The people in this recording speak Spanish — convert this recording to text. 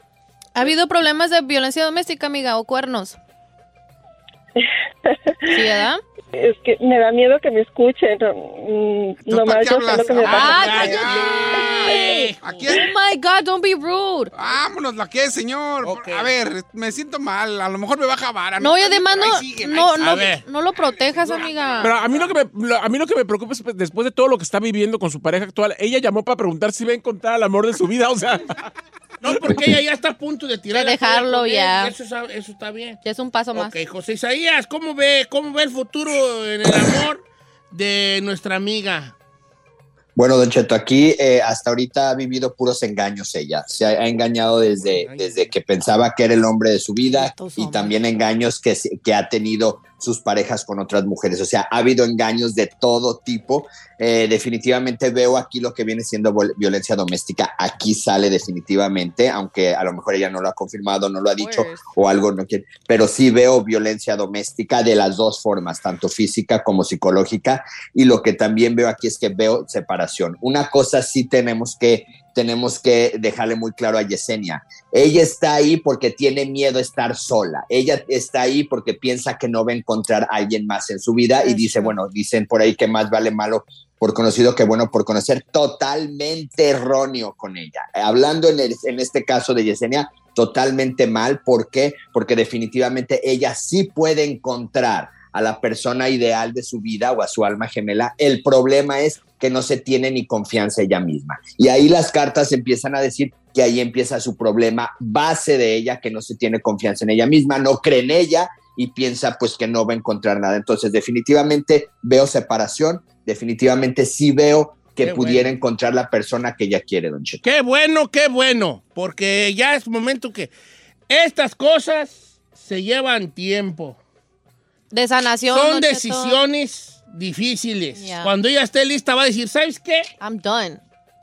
¿Ha habido problemas de violencia doméstica, amiga, o cuernos? ¿Sí, verdad? Es que me da miedo que me escuchen. No, mm, nomás yo sé lo que me pasa. ¡Ah, cállate! Oh my God, don't be rude. Vámonos, la que es, señor. A ver, me siento mal. A lo mejor me baja vara. No, y además Pero ahí no, siguen, ahí no, siguen. no, no lo protejas, amiga. Ah. Pero a mí, lo que me, lo- a mí lo que me preocupa es pues, después de todo lo que está viviendo con su pareja actual, ella llamó para preguntar si va a encontrar al amor de su vida, o sea... No, porque ella ya está a punto de tirar. De la toalla dejarlo con él, ya. Eso, sa- eso está bien. Ya es un paso más. Ok, José Isaías, ¿cómo ve, ¿cómo ve el futuro en el amor de nuestra amiga? Bueno, Don Cheto, aquí eh, hasta ahorita ha vivido puros engaños ella. Se ha, ha engañado desde, desde que pensaba que era el hombre de su vida y también engaños que, se- que ha tenido sus parejas con otras mujeres. O sea, ha habido engaños de todo tipo. Eh, definitivamente veo aquí lo que viene siendo vol- violencia doméstica. Aquí sale definitivamente, aunque a lo mejor ella no lo ha confirmado, no lo ha dicho o algo no quiere. Pero sí veo violencia doméstica de las dos formas, tanto física como psicológica. Y lo que también veo aquí es que veo separación. Una cosa sí tenemos que tenemos que dejarle muy claro a Yesenia. Ella está ahí porque tiene miedo a estar sola. Ella está ahí porque piensa que no va a encontrar a alguien más en su vida y dice, bueno, dicen por ahí que más vale malo por conocido que bueno por conocer. Totalmente erróneo con ella. Eh, Hablando en, el- en este caso de Yesenia, totalmente mal. ¿Por qué? Porque definitivamente ella sí puede encontrar a la persona ideal de su vida o a su alma gemela. El problema es que no se tiene ni confianza ella misma. Y ahí las cartas empiezan a decir que ahí empieza su problema base de ella, que no se tiene confianza en ella misma, no cree en ella y piensa pues que no va a encontrar nada. Entonces definitivamente veo separación, definitivamente sí veo que Qué pudiera encontrar la persona que ella quiere, don Cheto. Qué bueno, qué bueno, porque ya es momento que estas cosas se llevan tiempo. De sanación. Son Don Cheto. decisiones difíciles. Yeah. Cuando ella esté lista va a decir, ¿sabes qué? I'm done.